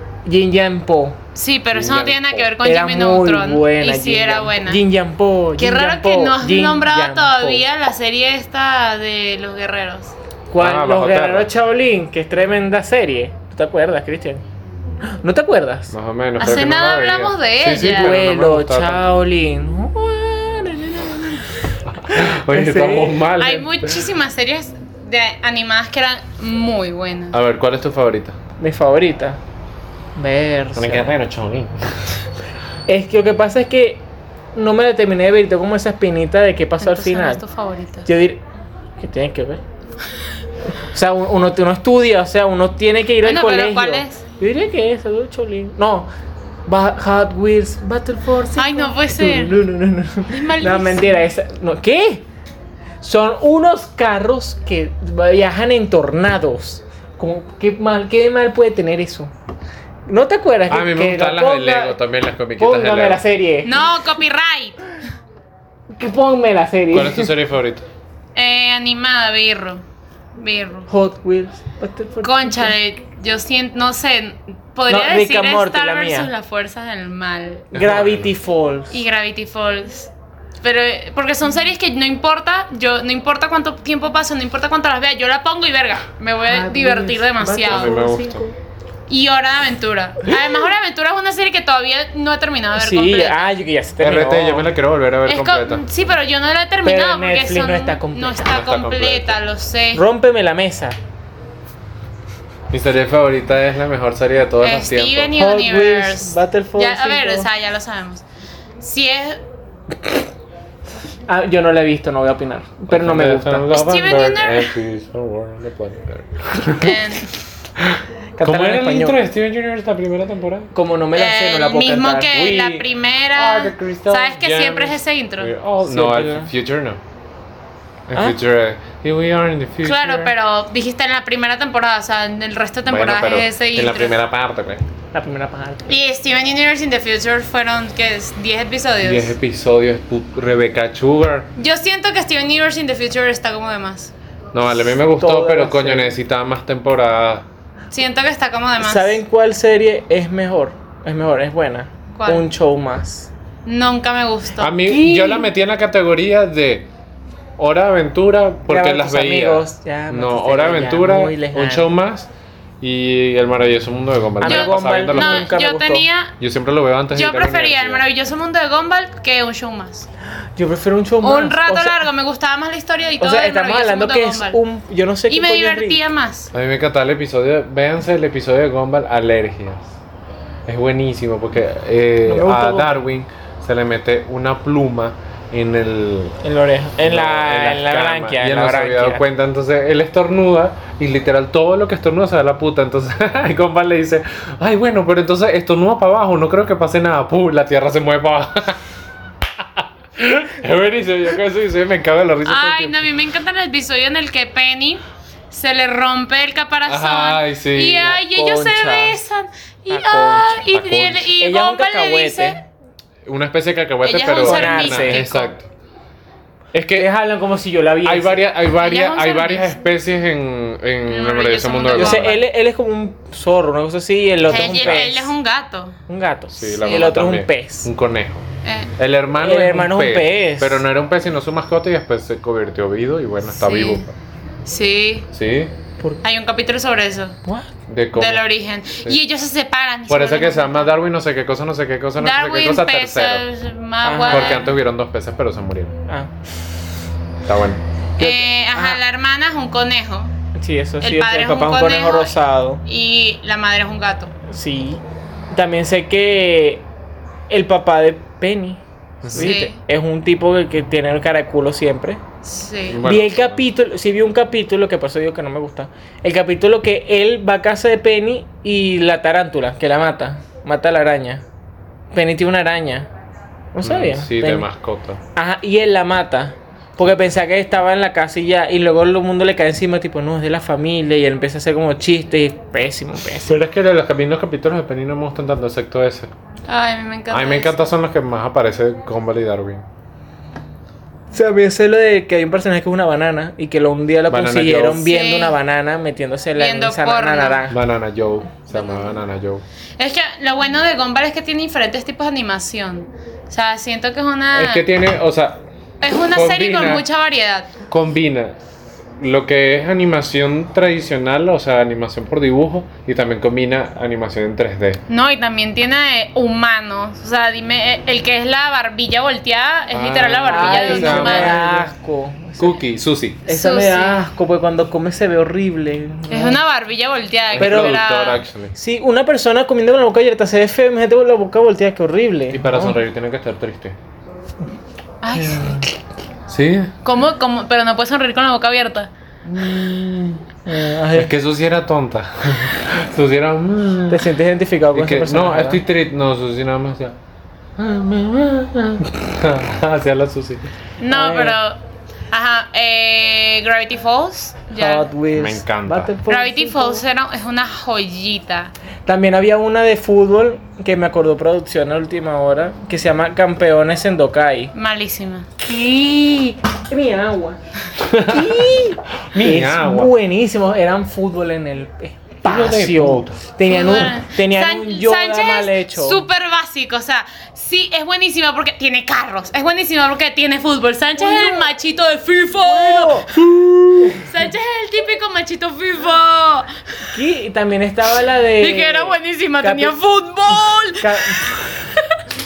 Jin Yang Po. Sí, pero eso no Jin tiene nada que ver con Era Jimmy muy Neutron. buena. y sí, Jin era Yang- buena. Jin Yang Po. Qué Jin raro Yang que Po, no has Jin nombrado Yang Po. todavía la serie esta de los guerreros. ¿Cuál? Ah, Bajo Los Tierra. Guerreros Shaolin, que es tremenda serie. ¿Tú te acuerdas, Cristian? ¿No te acuerdas? Más o menos. Hace pero que no nada la veía. hablamos de Sí, sí, ella. pero no me Vuelo, gustaba tanto. Shaolin. Oye, Sí. estamos mal. eh. Hay gente. muchísimas series de animadas que eran muy buenas. Ah, A ver, ¿cuál es tu favorita? Mi favorita. Verso. Choni. Es que lo que pasa es que no me determiné de ver, tengo como esa espinita de qué pasó al Entonces, ¿cuál final. es tu favorita? Yo diría, ¿qué tiene que ver? O sea, un- uno, uno estudia, o sea, uno tiene que ir al Bueno, pero colegio. ¿cuál es? Yo diría que es el Cholín. No, Ba- Hot Wheels, Battle Force. Ay, no puede ser. No, no, no, no. Es No, malísimo. mentira, esa, no, ¿qué? Son unos carros que viajan en tornados. Como, ¿qué, mal, ¿Qué mal puede tener eso? ¿No te acuerdas? A mí me que gustan la las de ponga- Lego también, las comiquitas de Póngame la Lego. serie. No, copyright. Que ponme la serie. ¿Cuál es tu serie favorita? Eh, animada, birro. Birro. Hot Wheels. Battle for- Conchale, yo siento, no sé, podría No, Rick decir and Morty, Star la versus mía. las fuerzas del mal Gravity Falls. y Gravity Falls. Pero eh, porque son series que no importa, yo no importa cuánto tiempo pasa, no importa cuánto las vea, yo la pongo y verga, me voy a Hot divertir Wheels, A mí demasiado. me Battle gusta. Force Y Hora de Aventura. Además, Hora de Aventura es una serie que todavía no he terminado de ver Sí, completa. ah, yo que ya se terminó. RT, yo me la quiero volver a ver Es co- completa. sí, pero yo no la he terminado porque Netflix son- no está completa. no está No está completa, completa. lo sé. Rómpeme la mesa. Mi serie favorita es la mejor serie de todos los Steven tiempos. tiempos. Hot Universe. Wheels, Battlefield Ya, a ver, 5. o sea, ya lo sabemos. Si es Ah, yo no la he visto, no voy a opinar. Pero no me gusta. Steven Universe. en- Cantarla en ¿Cómo era el español. Ah, intro de Steven Universe la primera temporada? Como no me la sé, no la el puedo mismo cantar. que We la primera. are the crystal ¿Sabes que gems. siempre es ese intro? We all- Ah, Sí, Oh, No, pero- el Future no. El ¿Ah? Future. eh, Here we are in the future. Claro, pero dijiste en la primera temporada, o sea, en el resto de Bueno, temporadas pero es ese En intro. la primera parte, pues. La primera parte. Y Steven Universe in the Future fueron, ¿qué es? 10 episodios. 10 episodios, put- Rebecca Sugar. Yo siento que Steven Universe in the Future está como de más. No, vale, a mí me gustó, Toda pero la coño, serie. necesitaba más temporadas. Siento que está como de más. ¿Saben cuál serie es mejor? Es mejor, es buena. ¿Cuál? Un show más. Nunca me gustó. A mí, ¿Qué? yo la metí en la categoría de Hora de Aventura porque Graba a las tus veía. amigos, ya, no, metiste Hora de ya, Aventura, muy lejano. un show más y El maravilloso mundo de Gumball. A mí Me la pasaba Gumball viendo los no, dos. nunca me yo gustó. tenía. Yo siempre lo veo antes de Yo ir a la prefería el universidad. maravilloso mundo de Gumball que un show más. Yo prefiero un show más. Un rato O sea- largo, me gustaba más la historia y O todo. sea, del estamos maravilloso hablando mundo que de es Gumball. un. Yo no sé Y qué me coño es Rick. divertía más. A mí me encantaba el episodio, véanse el episodio de Gumball Alergias. Es buenísimo porque eh, No me gusta a Gumball. Darwin se le mete una pluma en el En la oreja. En la, las en la camas, branquia. Y En él la no se había dado branquia. cuenta. Entonces él estornuda y literal todo lo que estornuda se da la puta. Entonces el compa le dice: Ay, bueno, pero entonces estornuda para abajo. No creo que pase nada. ¡Pum! La tierra se mueve para abajo. es buenísimo. Yo con eso dice: Me cago en la risa. todo el Ay, tiempo. no, a mí me encanta el episodio en el que Penny se le rompe el caparazón. Ay, sí, y la ay, ellos se concha. besan. Y La ay, y, concha, la concha. y, y Ella es un Gumball le cacahuete. dice. Una especie de cacahuete, Ella es un pero. ser banana. místico. Exacto. Es que Ustedes hablan como si yo la viera. hay varias, hay varias, un hay ser varias místico. especies en, en Mm, la maravilloso maravillosa mundo mundo de Yo sé, Gumball. él, él es como un zorro, una cosa así, y el otro es un Él, pez. él es un gato. Un gato. Sí, la y el otro mamá es también. un pez. Un conejo. Eh, El hermano, El es, hermano un es un pez, pez. Pero no era un pez, sino su mascota y después se convirtió vivo y bueno, está Sí. vivo. pues. sí, ¿Sí? ¿Por hay un capítulo sobre eso. What? De cómo. Del origen. Y ellos se separan. y Por se eso que vuelven- se llama Darwin, no sé qué cosa, no sé qué cosa, no sé qué Darwin, cosa, tercero. Pesas, Magua. Ajá. Porque antes hubieron dos peces, pero se murieron. Ah, Está bueno. Eh, ajá, Ajá. la hermana es un conejo sí, eso El sí. El, padre es un papá es un conejo, conejo. rosado. y la madre es un gato. Sí. También sé que el papá de Penny Sí. ¿viste? es un tipo que, que tiene el caraculo siempre. Sí. Bueno, vi el capítulo, sí vi un capítulo, que por eso digo que no me gusta. El capítulo que él va a casa de Penny y la tarántula, que la mata. Mata a la araña. Penny tiene una araña. No sabía. Mm, Sí, de Penny. mascota. Ajá, y él la mata. Porque pensaba que estaba en la casa y ya. Y luego el mundo le cae encima, tipo, no, es de la familia. Y él empieza a hacer como chistes. Y es pésimo, pésimo. Pero es que de los caminos capítulos de Penny no me gustan tanto, excepto ese. Ay, a mí me encanta. A mí me eso. encantan son los que más aparece Gumball y Darwin. O sea, me sé lo de que hay un personaje que es una banana. Y que lo, un día lo Banana consiguieron Joe. viendo Sí. una banana metiéndose la Viendo esa banana porno. naranja. Banana Joe. Se llama Ah. Banana Joe. Es que lo bueno de Gumball es que tiene diferentes tipos de animación. O sea, siento que es una. Es que tiene, o sea, Ah. es una serie con combina- mucha variedad. combina lo que es animación tradicional, o sea, animación por dibujo, y también combina animación en 3D. No, y también tiene eh, humanos. O sea, dime, eh, el que es la barbilla volteada es Ah, literal la barbilla Ay, de un esa eso me humano. da asco. Cookie, Susie. Eso me Sushi. da asco, porque cuando come se ve horrible. Es una barbilla volteada. Es Pero- productor, era- actually. Sí, una persona comiendo con la boca abierta se ve feo, imagínate con la boca volteada, qué horrible. Y para No. sonreír tiene que estar triste. Ay, Sí. ¿cómo, cómo? Pero no puedes sonreír con la boca abierta. Eh, ay, Es que Susie era tonta. Susie era. mm. Te sientes identificado Y con ese que, personaje. no, ¿verdad? estoy triste. No, Susie nada más hacía. Hacía la Susie. No, Ay. pero. Ajá, eh, Gravity Falls. ya- Hot Wheels. Me encanta. Bate por Gravity su- Falls era- es una joyita. También había una de fútbol que me acordó producción a última hora, que se llama Campeones en Dokai. Malísima. ¿Qué? Mi agua. Mi es agua. buenísimo. Eran fútbol en el espacio. puta. Tenían un, Bueno, tenían San- un Yoda Sánchez mal hecho. Súper básico, o sea, sí, es buenísima porque tiene carros, es buenísima porque tiene fútbol. Sánchez es el machito de FIFA. Bueno, Sánchez es el típico machito FIFA. aquí también estaba la de. y que era buenísima, Eh, Capi- tenía fútbol. Ca-